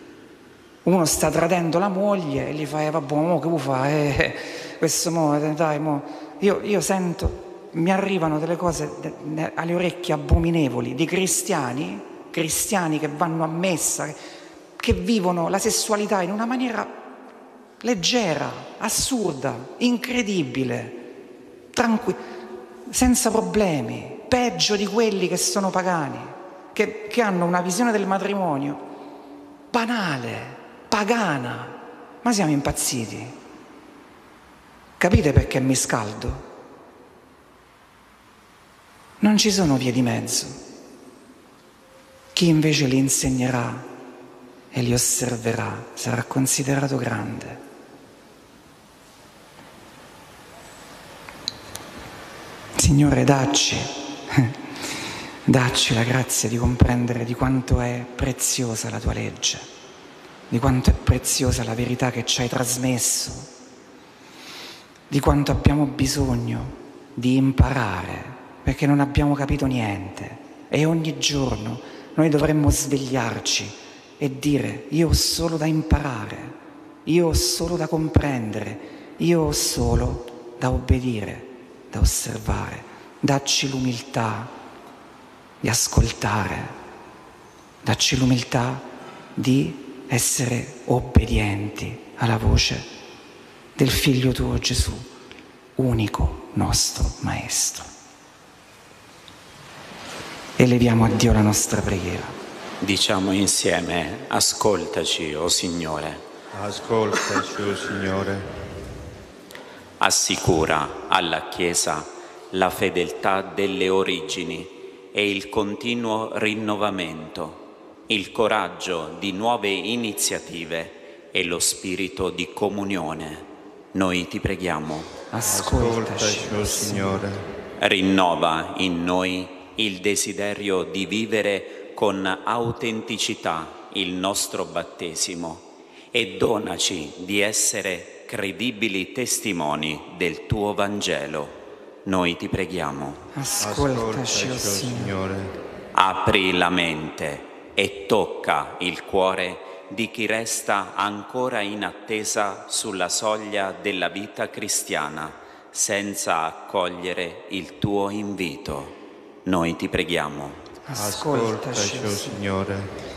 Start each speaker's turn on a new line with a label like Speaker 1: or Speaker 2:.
Speaker 1: Uno sta tradendo la moglie e gli fa, eh, vabbè, mo che vuoi fare? Eh, questo mo, dai, mo. Io, io sento, mi arrivano delle cose alle orecchie abominevoli di cristiani, cristiani che vanno a messa, che vivono la sessualità in una maniera leggera, assurda, incredibile, tranquilla senza problemi, peggio di quelli che sono pagani, che, che hanno una visione del matrimonio banale, pagana. Ma siamo impazziti. Capite perché mi scaldo? Non ci sono vie di mezzo. Chi invece li insegnerà e li osserverà sarà considerato grande. Signore, dacci, dacci la grazia di comprendere di quanto è preziosa la tua legge, di quanto è preziosa la verità che ci hai trasmesso, di quanto abbiamo bisogno di imparare, perché non abbiamo capito niente. E ogni giorno noi dovremmo svegliarci e dire io ho solo da imparare, io ho solo da comprendere, io ho solo da obbedire da osservare, dacci l'umiltà di ascoltare, dacci l'umiltà di essere obbedienti alla voce del Figlio tuo Gesù, unico nostro Maestro. Eleviamo a Dio la nostra preghiera.
Speaker 2: Diciamo insieme, ascoltaci, o oh Signore.
Speaker 3: Ascoltaci, o oh Signore
Speaker 2: assicura alla Chiesa la fedeltà delle origini e il continuo rinnovamento, il coraggio di nuove iniziative e lo spirito di comunione. Noi ti preghiamo.
Speaker 1: Ascoltaci,
Speaker 3: Ascoltaci, o Signore.
Speaker 2: Rinnova in noi il desiderio di vivere con autenticità il nostro battesimo e donaci di essere credibili testimoni del tuo Vangelo. Noi ti preghiamo.
Speaker 1: Ascoltaci, o Signore.
Speaker 3: Signore.
Speaker 2: Apri la mente e tocca il cuore di chi resta ancora in attesa sulla soglia della vita cristiana senza accogliere il tuo invito. Noi ti preghiamo.
Speaker 1: Ascoltaci,
Speaker 3: Ascoltaci, o Signore.